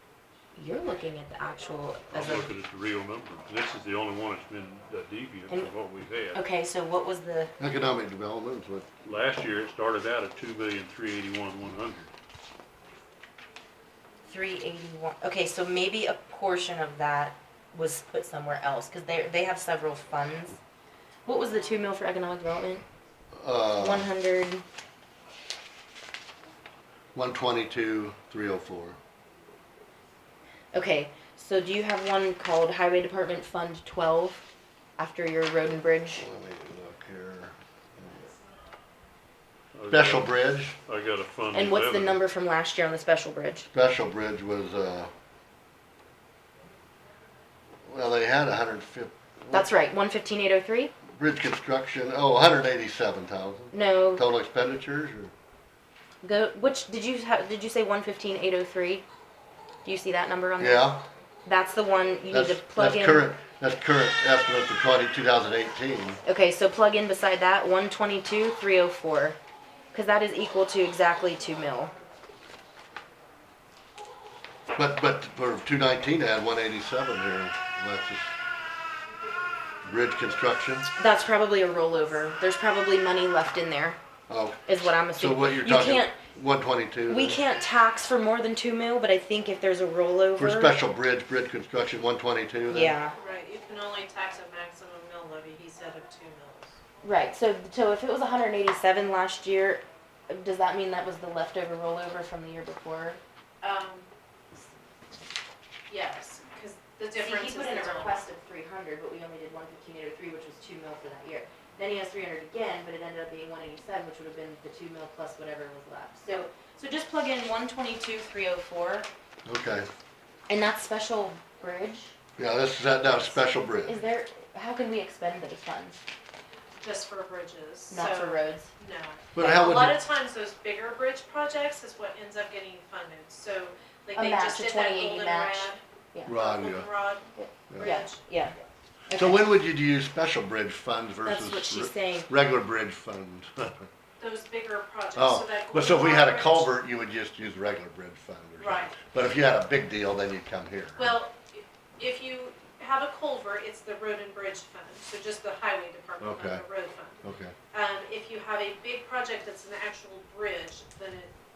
you're looking at the actual as I'm a. looking at the real number, this is the only one that's been uh, deviant And- from what we've had. Okay, so what was the? economic development was Last year, it started out at two million, three eighty-one, one hundred. 381. Okay, so maybe a portion of that was put somewhere else because they they have several funds. What was the two mil for economic development? Uh, One hundred. 122, 304. Okay, so do you have one called Highway Department Fund Twelve after your road and bridge? Let me look here. I got- Special Bridge, I got a fund. And what's the 11. number from last year on the special bridge? Special Bridge was, uh, well, they had 150, That's right, one fifteen eight oh three? bridge construction, oh, 187,000. No, Total expenditures, or, go, which, did you have, did you say one fifteen eight oh three? Do you see that number on there? yeah, That's the one you need that's, to that's plug in. current, that's current estimate for 20 2018. Okay, so plug in beside that, one twenty-two three oh four, cause that is equal to exactly two mil. But, but for 219, they had 187 here, that's just bridge construction. That's probably a rollover, there's probably money left in there, Oh, is what I'm so assuming. what you're You talking, can't- 122? We can't tax for more than two mil, but I think if there's a rollover. For special bridge, bridge construction, 122 then? Yeah, Right, you can only tax a maximum mill levy, he said of two mills. right, so, so if it was hundred and eighty-seven last year, does that mean that was the leftover rollover from the year before? Um, yes, because the difference is the dollar. of three hundred, but we only did one fifteen eight oh three, which was two mil for that year. Then he has three hundred again, but it ended up being one eighty-seven, which would have been the two mil plus whatever was left. So, so just plug in one twenty-two three oh four, Okay, and that's special bridge, yeah, this is, that, that's special bridge. is there, how can we expend those funds, Just for bridges, not for so- roads? No. But how A would, lot the- of times those bigger bridge projects is what ends up getting funded, so like A they match, just a did that 2080 goldenrod, match. Ron, yeah. goldenrod Yeah, bridge. yeah. So Okay. when would you use special bridge funds versus? That's what she's re- saying. Regular bridge fund. Those bigger projects, so Oh, that. but so if we had goldenrod a bridge- culvert, you would just use regular bridge fund or something. Right. But if you had a big deal, then you'd come here. Well, if you have a culvert, it's the road and bridge fund, so just the highway department, not Okay. the road fund. Okay, Um, if you have a big project that's an actual bridge, then it